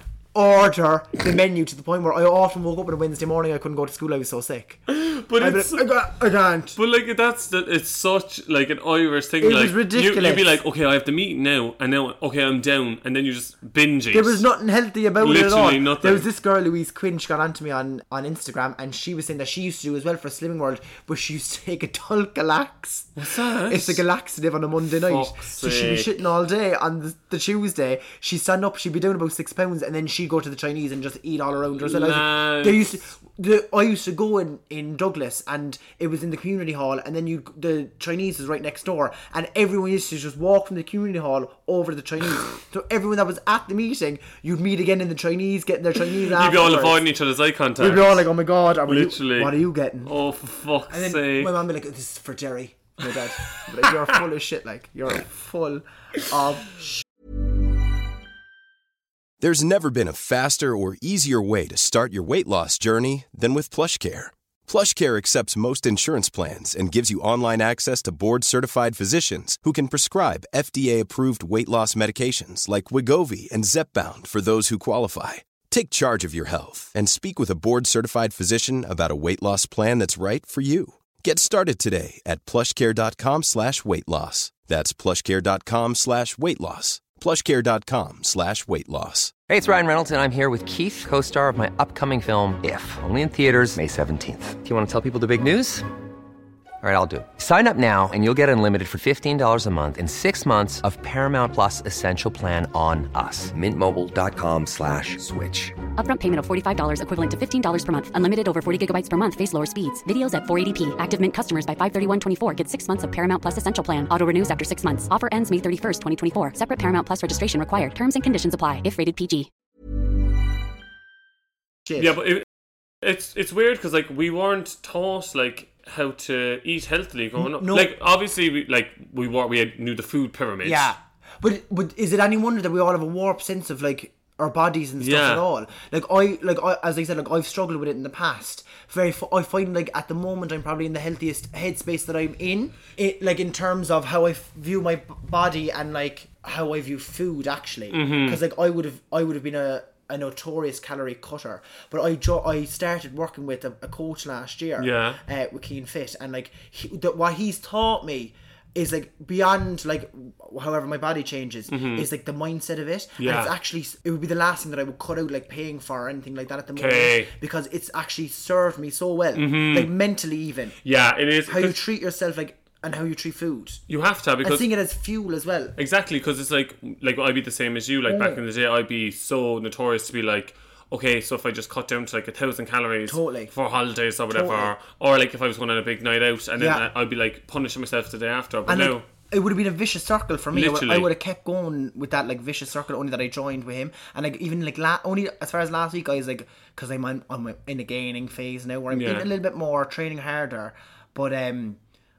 Order the menu to the point where I often woke up on a Wednesday morning. I couldn't go to school. I was so sick. but I'd be it's. like, I, can't- I can't. but like that's the, it's such like an Irish thing. It like was You, you'd be ridiculous. like, okay, I have to meet now, and now okay, I'm down, and then you just binge. eat. There was nothing healthy about it at all. Literally nothing. There was this girl, Louise Quinn, she got onto me on, on Instagram and she was saying that she used to do as well for Slimming World, but she used to take a dull galax. What's that? It's a galaxative on a Monday night. Fuck's so she'd be sake. shitting all day on the, the Tuesday. She'd stand up, she'd be down about six pounds, and then she'd go to the Chinese and just eat all around herself. I was- They used to. The, I used to go in, in Douglas and it was in the community hall and then you the Chinese was right next door and everyone used to just walk from the community hall over to the Chinese. so everyone that was at the meeting, you'd meet again in the Chinese, getting their You'd Chinese be all afterwards. avoiding each other's eye contact. We'd be all like, oh my god, are Literally. You, what are you getting? Oh, for fuck's And then sake. my mum be like, "This is for Jerry." My dad, Be like, you're full of shit. Like you're full of There's never been a faster or easier way to start your weight loss journey than with PlushCare. PlushCare accepts most insurance plans and gives you online access to board-certified physicians who can prescribe FDA-approved weight loss medications like Wigovi and Zepbound for those who qualify. Take charge of your health and speak with a board-certified physician about a weight loss plan that's right for you. Get started today at plushcare.com slash weight loss. That's plushcare.com slash weight loss. plushcare.com slash weight loss. Hey, it's Ryan Reynolds, and I'm here with Keith, co star of my upcoming film, If, only in theaters, May 17th. Do you want to tell people the big news? All right, I'll do. it. Sign up now and you'll get unlimited for $15 a month in six months of Paramount Plus Essential Plan on us. Mintmobile.com slash switch. Upfront payment of $45 equivalent to $15 per month. Unlimited over 40 gigabytes per month. Face lower speeds. Videos at 480p. Active Mint customers by 531.24 get six months of Paramount Plus Essential Plan. Auto renews after six months. Offer ends May 31st, 2024. Separate Paramount Plus registration required. Terms and conditions apply if rated PG. shit. yeah, but it, it's it's weird because like we weren't taught like how to eat healthily growing up. No. Like obviously, we like we were we had, knew the food pyramid. Yeah. But but is it any wonder that we all have a warped sense of like our bodies and stuff Yeah. at all? Like I like I as I said like I've struggled with it in the past. Very f- I find like at the moment I'm probably in the healthiest headspace that I'm in. It like in terms of how I f- view my b- body and like how I view food actually. Because like I would have I would have been a a notorious calorie cutter, but I jo- I started working with a, a coach last year Yeah. uh, with Keen Fit, and like he, the, what he's taught me is like beyond like wh- however my body changes is like the mindset of it. and Yeah. it's actually s- it would be the last thing that I would cut out like paying for or anything like that at the Okay. Mm-hmm. moment because it's actually served me so well, like mentally even yeah, it is. how you 'cause treat yourself like and how you treat food you have to and because seeing it as fuel as well. Exactly, because it's like like I'd be the same as you. Like Mm. back in the day, I'd be so notorious to be like, okay, so if I just cut down to like a thousand calories Totally. for holidays or whatever, Totally. or like if I was going on a big night out, and then Yeah. I- I'd be like punishing myself the day after. But And no, like, it would have been a vicious circle for me. I would- I Literally. would have kept going with that like vicious circle only that I joined with him. And like even like la- only as far as last week, I was like because I'm on, I'm in a gaining phase now where I'm Yeah. eating a little bit more, training harder. But um,